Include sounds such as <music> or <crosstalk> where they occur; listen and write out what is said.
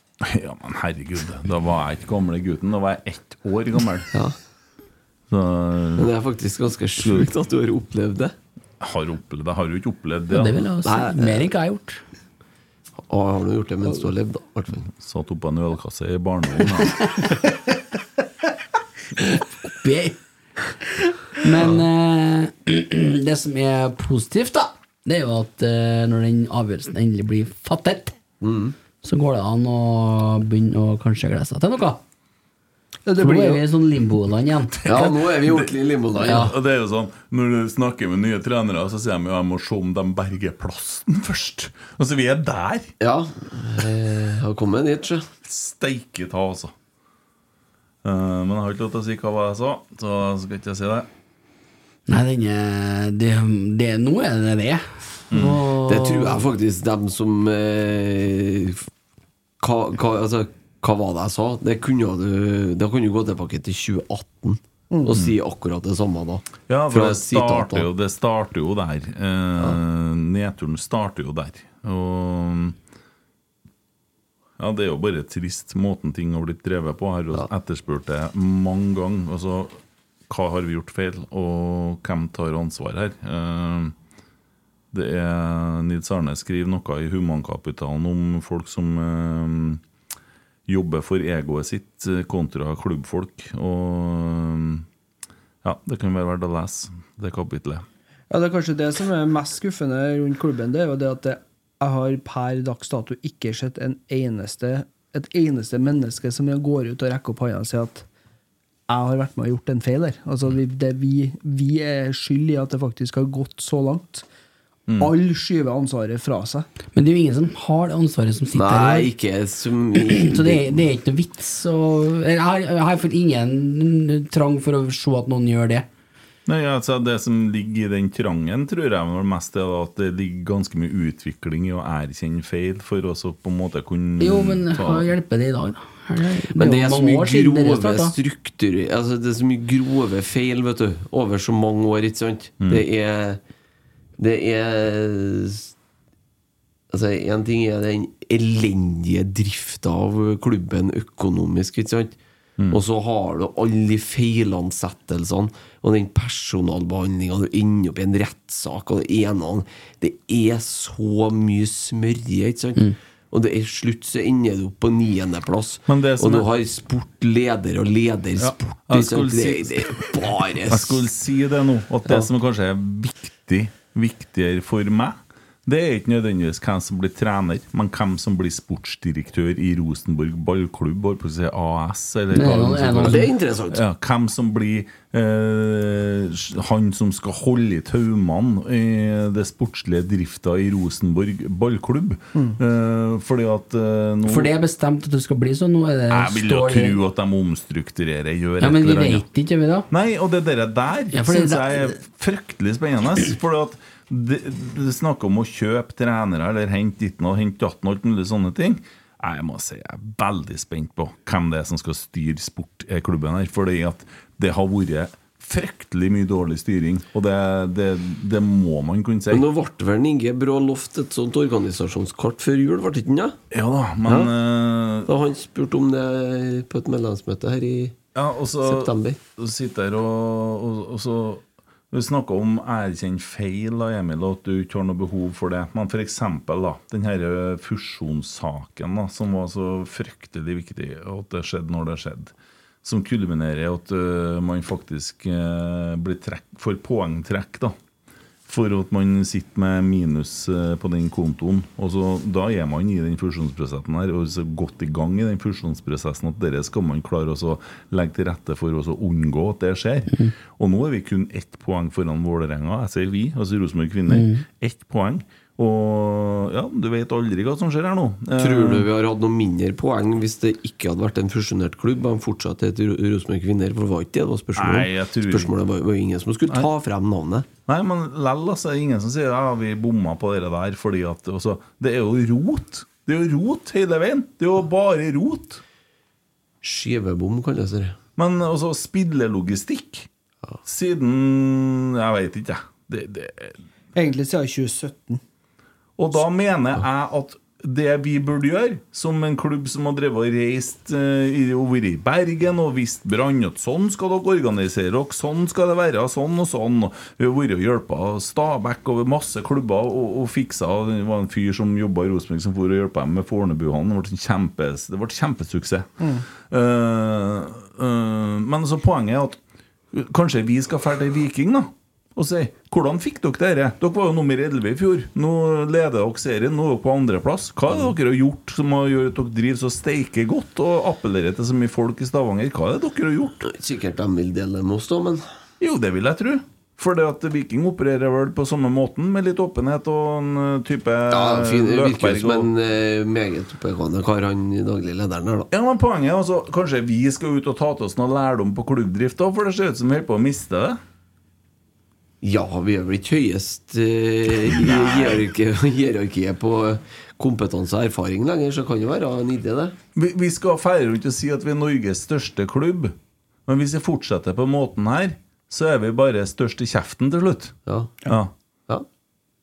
ja, men herregud, da var jeg ikke gamle gutten. Da var jeg ett år gammel. Ja. Så Men det er faktisk ganske sjukt at du har opplevd det. har opplevd det. Har jo ikke opplevd ja, det. Det vil jeg også Nei, si. det- Mer enn hva jeg har gjort. Og har du gjort det mens du har levd, da? i hvert fall. Satt oppå en ølkasse i barndommen. ja. Be. Men eh, <clears throat> det som er positivt, da, det er jo at eh, når den avgjørelsen endelig blir fattet, så går det an å begynne å kanskje glede seg til noe. For nå er vi i sånn limboland igjen. Ja. Og det er jo sånn, Når du snakker med nye trenere, så sier de jo jeg må se om de berger plassen først. Altså, vi er der. Ja. eh, Har kommet dit, sjø. Steike ta, altså. Eh, men jeg har ikke lov til å si hva var jeg sa, så skal ikke jeg si det. Nei, denne det, det, Nå er det det. Og- Det tror jeg faktisk dem som eh, hva, hva, altså, hva var det jeg sa? Det kunne du, da kan du gå tilbake til 2018 og Mm. si akkurat det samme da. Ja, Fra for det sitatene. starter, jo, det starter jo der. Eh, Nedturen starter jo der. Og Ja, det er jo bare trist måten ting har blitt drevet på. Jeg har jo etterspurt det mange ganger. Altså, hva har vi gjort feil, og hvem tar ansvar her? Eh, det er Nils Arne skriver noe i Humankapitalen om folk som eh, jobber for egoet sitt eh, kontra klubbfolk. Og eh, ja, det kan være verdt å lese det kapitlet. Ja, Det er kanskje det som er mest skuffende rundt klubben. Det er jo det at det- jeg har per dags dato ikke sett en eneste, et eneste menneske som går ut og rekker opp hånda og sier at jeg har vært med og gjort en feil her. Altså, vi, det, vi, vi er skyld i at det faktisk har gått så langt. Mm. Alle skyver ansvaret fra seg. Men det er jo ingen som har det ansvaret som sitter her. Nei, ikke som <clears throat> Så det, er- det er ikke noe vits å Jeg har- jeg har fått ingen trang for å se at noen gjør det. Nei, altså Det som ligger i den trangen, tror jeg vel mest er at det ligger ganske mye utvikling i å erkjenne feil, for også på en måte kunne Jo, men hva ta hjelper det i dag, da? Det Men det jo er så mange mye år siden dere grove startet. strukturer altså Det er så mye grove feil vet du, over så mange år. Ikke sant? Mm. Det er Det er Altså, Én ting er den elendige drifta av klubben økonomisk, ikke sant? Mm. Og så har du alle de feilansettelsene og den personalbehandlinga. Du ender opp i en rettssak og det ene og Det er så mye smørje, ikke Mm. sant? Og det er slutt så ender du opp på niendeplass. Men det som Og du er- har sportleder og ledersport. Ja, jeg ikke sant? skulle si- det, det er bare Jeg skulle si det nå, at det Ja. som kanskje er viktig, viktigere for meg, det er ikke nødvendigvis hvem som blir trener, men hvem som blir sportsdirektør i Rosenborg ballklubb, holdt på å si AS, eller Det er hva noe- det skal er noe- kalles. Det er interessant. Ja, hvem som blir eh, han som skal holde i taumene i det sportslige drifta i Rosenborg ballklubb. Eh, fordi at eh, nå For det er bestemt at det skal bli sånn. Nå er det Jeg vil jo står det- tro at de omstrukturerer, gjør Ja, men et vi eller annet. vet ikke, vi da. Nei, og det dere der Ja, for det- syns jeg er fryktelig spennende. <clears throat> For at det, det snakker om å kjøpe trenere eller hente ditten og hente datten og alt mulig sånne ting. Jeg må si jeg er veldig spent på hvem det er som skal styre sportklubben her. Fordi at det har vært fryktelig mye dårlig styring, og det, det, det må man kunne si. Men nå ble det vel Inge Brå lovt et sånt organisasjonskart før jul, ble det ikke det? Ja da, men eh, Da han spurte om det på et medlemsmøte her i Ja, og eh, så september. Så sitter jeg og, og, og så Vi snakka om erkjenne feil, da, Emil, og at du ikke har noe behov for det. Men f.eks. denne eh, fusjonssaken da, som var så fryktelig viktig, og at det skjedde når det skjedde. Som kulminerer i at øh, man faktisk øh, blir trekk, får poengtrekk. da for at man sitter med minus eh, på den kontoen. Og så, Da er man i den fusjonsprosessen her, og så godt i gang i den fusjonsprosessen at dette skal man klare også å legge til rette for og så unngå at det skjer. Og nå er vi kun ett poeng foran Vålerenga. Jeg sier vi, altså Rosenborg kvinner. Mm. Ett poeng. Og ja, du vet aldri hva som skjer her nå. Eh, Tror du vi har hatt noe mindre poeng hvis det ikke hadde vært en fusjonert klubb? Han fortsatt het Ro- Rosenborg Kvinner, for det var ikke det det var spørsmålet om. Nei, jeg tror- Spørsmålet var var ingen som skulle ta frem navnet. Nei, men lell, altså. det er Ingen som sier ja, vi bomma på det der fordi at altså, Det er jo rot. Det er jo rot hele veien. Det er jo bare rot. Skivebom kalles det. Men også spillelogistikk. Siden Jeg veit ikke, jeg. Det, det, Egentlig siden 2017. og da mener jeg at det vi burde gjøre, som en klubb som har drevet og reist eh, i- over i Bergen og visst brann at sånn skal dere organisere dere, sånn skal det være, sånn og sånn og Vi har vært og hjulpet Stabæk over masse klubber og, og fiksa og Det var en fyr som jobba i Rosenborg som for og hjelpa dem med Fornebuene. Det ble en kjempes, det ble kjempesuksess. Mm. Eh, eh, men så poenget er at kanskje vi skal dra til Viking, da? og si 'Hvordan fikk dere dette? Dere var jo nummer 11 i fjor. Nå leder dere serien, nå er dere på andreplass. Hva er det dere har gjort som har gjort at dere driver så steike godt og appellerer til så mye folk i Stavanger? Hva er det dere har gjort? Sikkert de vil dele med oss, da, men Jo, det vil jeg tro. For det at Viking opererer vel på samme måten, med litt åpenhet og en eh, type ja, fin, det virker jo Løkberg som og- en eh, meget oppegående kar, han daglig lederen her, da. Ja, men Poenget er altså Kanskje vi skal ut og ta til oss noe lærdom på klubbdrift, da, for det ser ut som vi holder på å miste det. Ja, vi er vel ikke høyest eh, i hierarki- hierarkiet på kompetanse og erfaring lenger, så kan det være en idé, det. Vi, vi skal feire rundt og si at vi er Norges største klubb, men hvis vi fortsetter på måten her, så er vi bare størst i kjeften til slutt. Ja.